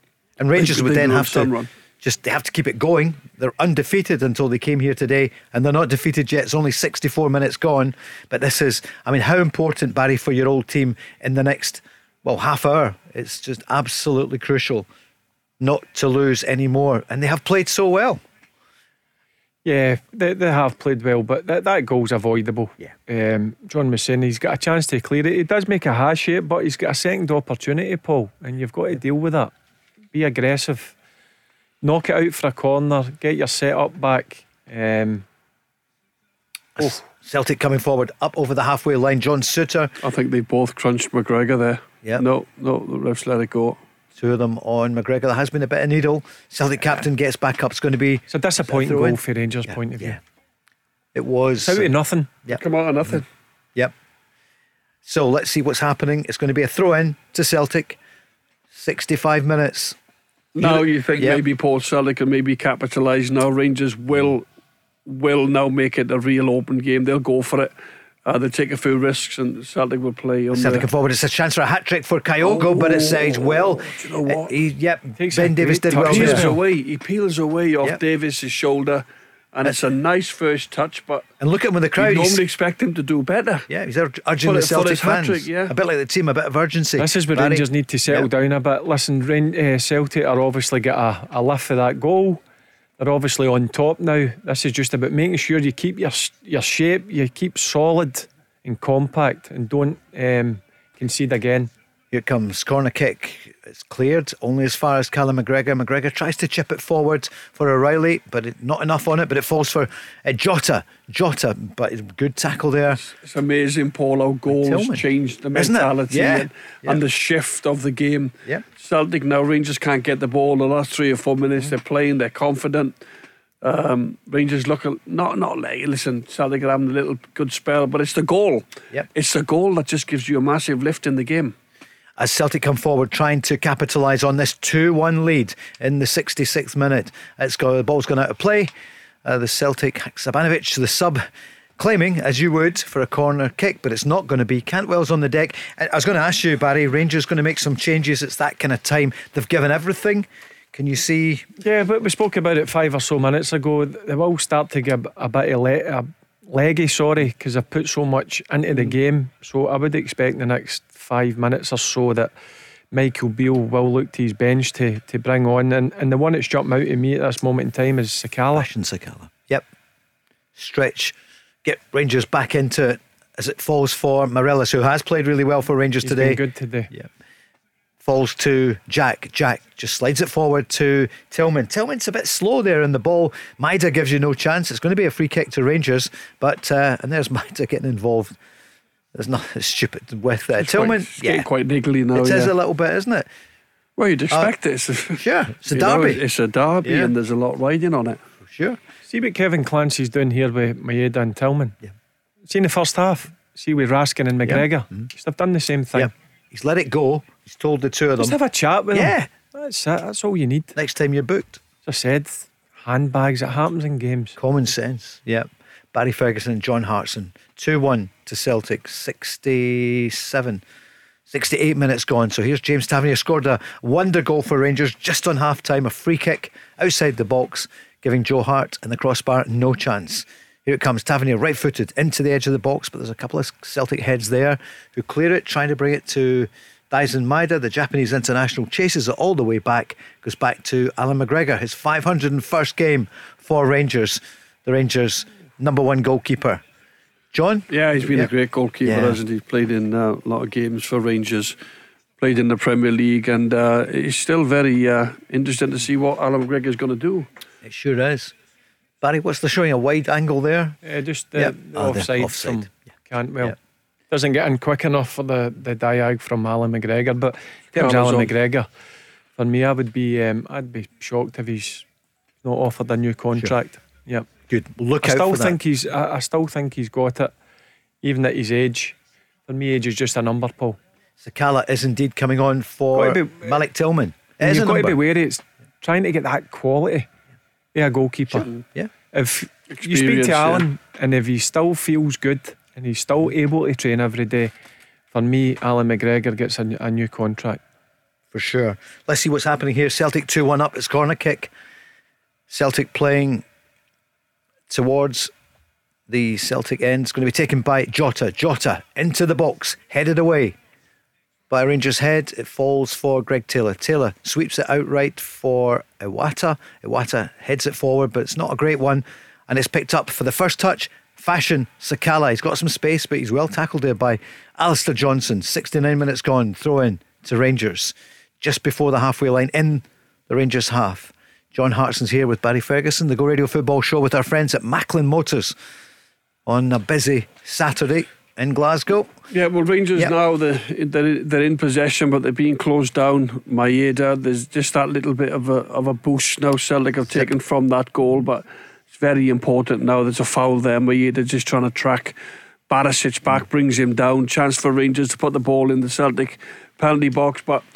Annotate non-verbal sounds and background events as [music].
And Rangers would then have to run. Just they have to keep it going. They're undefeated until they came here today, and they're not defeated yet. It's only 64 minutes gone. But this is, I mean, how important, Barry, for your old team in the next, well, half hour? It's just absolutely crucial not to lose any more. And they have played so well. Yeah, they, they have played well, but that, that goal's avoidable. Yeah. Um, John saying he's got a chance to clear it. He does make a hash of it, but he's got a second opportunity, Paul, and you've got to deal with that. Be aggressive. Knock it out for a corner. Get your set up back. Um, Oh. Celtic coming forward up over the halfway line. John Souttar, I think they both crunched McGregor there. Yep. No, no, the refs let it go. two of them on McGregor. There has been a bit of needle. Celtic captain gets back up. It's going to be. it's a disappointing goal for Rangers' Yeah, point of view. yeah. It was. It's out of nothing. Yep. Come out of nothing. Yep. So let's see what's happening. It's going to be a throw in to Celtic. 65 minutes. Now you think Yeah. maybe Paul Celtic can maybe capitalise. Now Rangers will will now make it a real open game. They'll go for it. Uh, they'll take a few risks and Celtic will play on Celtic the, forward. It's a chance for a hat trick for Kyogo, but it's uh, he's well. do you know what? Uh, he, yep. Ben Davis did well He peels away. He peels away off Yep. Davis's shoulder, and it's a nice first touch. But And look at him with the crowd. You normally expect him to do better. yeah, he's urging For the the- for Celtic his hat-trick, fans. yeah. A bit like the team, a bit of urgency. This is where Barry? Rangers need to settle Yep. down a bit. Listen, Rain, uh, Celtic are obviously got a, a lift for that goal. They're obviously on top now. This is just about making sure you keep your your shape, you keep solid and compact, and don't um, concede again. Here comes corner kick. It's cleared only as far as Callum McGregor. McGregor tries to chip it forward for O'Riley, but it, not enough on it. But it falls for uh, Jota. Jota, but good tackle there. It's amazing, Paul, how goals changed the mentality Yeah. and, Yeah. and the shift of the game. Yeah. Celtic now, Rangers can't get the ball the last three or four minutes. They're playing, they're confident. Um, Rangers look a- not not like listen. Celtic are having a little good spell, but it's the goal. Yep. It's the goal that just gives you a massive lift in the game. As Celtic come forward trying to capitalise on this 2 1 lead in the 66th minute. It's got, the ball's gone out of play. Uh, the Celtic, Sabanovic, the sub, claiming, as you would, for a corner kick, but it's not going to be. Cantwell's on the deck. I was going to ask you, Barry, Rangers going to make some changes. It's that kind of time. They've given everything. Can you see? Yeah, but we spoke about it five or so minutes ago. They will start to get a bit of le- a leggy, sorry, because they've put so much into the game. So I would expect the next five minutes or so that Michael Beale will look to his bench to, to bring on. And, and the one that's jumped out at me at this moment in time is Sakala. Fashion Sakala. Yep. Stretch. Get Rangers back into it as it falls for Morelos, who has played really well for Rangers He's today. been good today. Yeah. Falls to Jack. Jack just slides it forward to Tillman. Tillman's a bit slow there in the ball. Maeda gives you no chance. It's going to be a free kick to Rangers, but uh, and there's [laughs] Maeda getting involved. There's nothing stupid with uh, It's Tillman. quite, it's getting quite niggly now. it is yeah. a little bit, isn't it? well, you'd expect it. It's, [laughs] Sure, it's a you know, derby. it's a derby, Yeah. and there's a lot riding on it. Sure. See what Kevin Clancy's doing here with Maeda and Tillman. Yeah. See in the first half. See with Raskin and McGregor. They've done the same thing. Yeah. He's let it go. He's told the two of them. Just have a chat with Yeah. them. That's it. That's all you need. Next time you're booked. As I said, handbags. It happens in games. Common sense. Yep. Barry Ferguson and John Hartson. 2 1 to Celtic. 67. 68 minutes gone. So here's James Tavernier scored a wonder goal for Rangers just on half time. A free kick outside the box, giving Joe Hart and the crossbar no chance. Here it comes. Tavernier right footed into the edge of the box, but there's a couple of Celtic heads there who clear it, trying to bring it to Daizen Maeda. The Japanese international chases it all the way back, goes back to Alan McGregor, his 501st game for Rangers. The Rangers' number one goalkeeper. John? Yeah, he's been Yeah. a great goalkeeper, Yeah. hasn't he? Played in uh, a lot of games for Rangers, played in the Premier League, and uh, it's still very uh, interesting to see what Alan McGregor's going to do. It sure is. Barry, what's the showing? A wide angle there? Yeah, just the, Yep. the Oh, the offside, offside. from Cantwell. Yep. Doesn't get in quick enough for the, the diag from Alan McGregor. But in terms of Amazon. Alan McGregor, for me, I would be um, I'd be shocked if he's not offered a new contract. Yep. Good. Look I out still for think that. he's I, I still think he's got it, even at his age. For me, age is just a number, Paul. Sakala is indeed coming on for be- Malik Tillman. It And is a you've got to be wary. It's trying to get that quality. Yeah, a goalkeeper. Yeah. If you speak Experience, to yeah. Alan and if he still feels good and he's still able to train every day, for me, Alan McGregor gets a, a new contract. for sure. Let's see what's happening here. Celtic 2 1 up. It's corner kick. Celtic playing towards the Celtic end. It's going to be taken by Jota. Jota into the box, headed away by Rangers' head. It falls for Greg Taylor. Taylor sweeps it outright for Iwata. Iwata heads it forward, but it's not a great one. And it's picked up for the first touch. Fashion Sakala. He's got some space, but he's well tackled there by Alistair Johnston. 69 minutes gone. Throw in to Rangers just before the halfway line in the Rangers half. John Hartson's here with Barry Ferguson, the Go Radio Football Show with our friends at Macklin Motors on a busy Saturday in Glasgow. Yeah, well, Rangers Yep. now they're, they're they're in possession, but they're being closed down. Maeda, there's just that little bit of a of a boost now. Celtic have taken from that goal, but it's very important now. There's a foul there. Maeda just trying to track Barisic back, brings him down. Chance for Rangers to put the ball in the Celtic penalty box, but.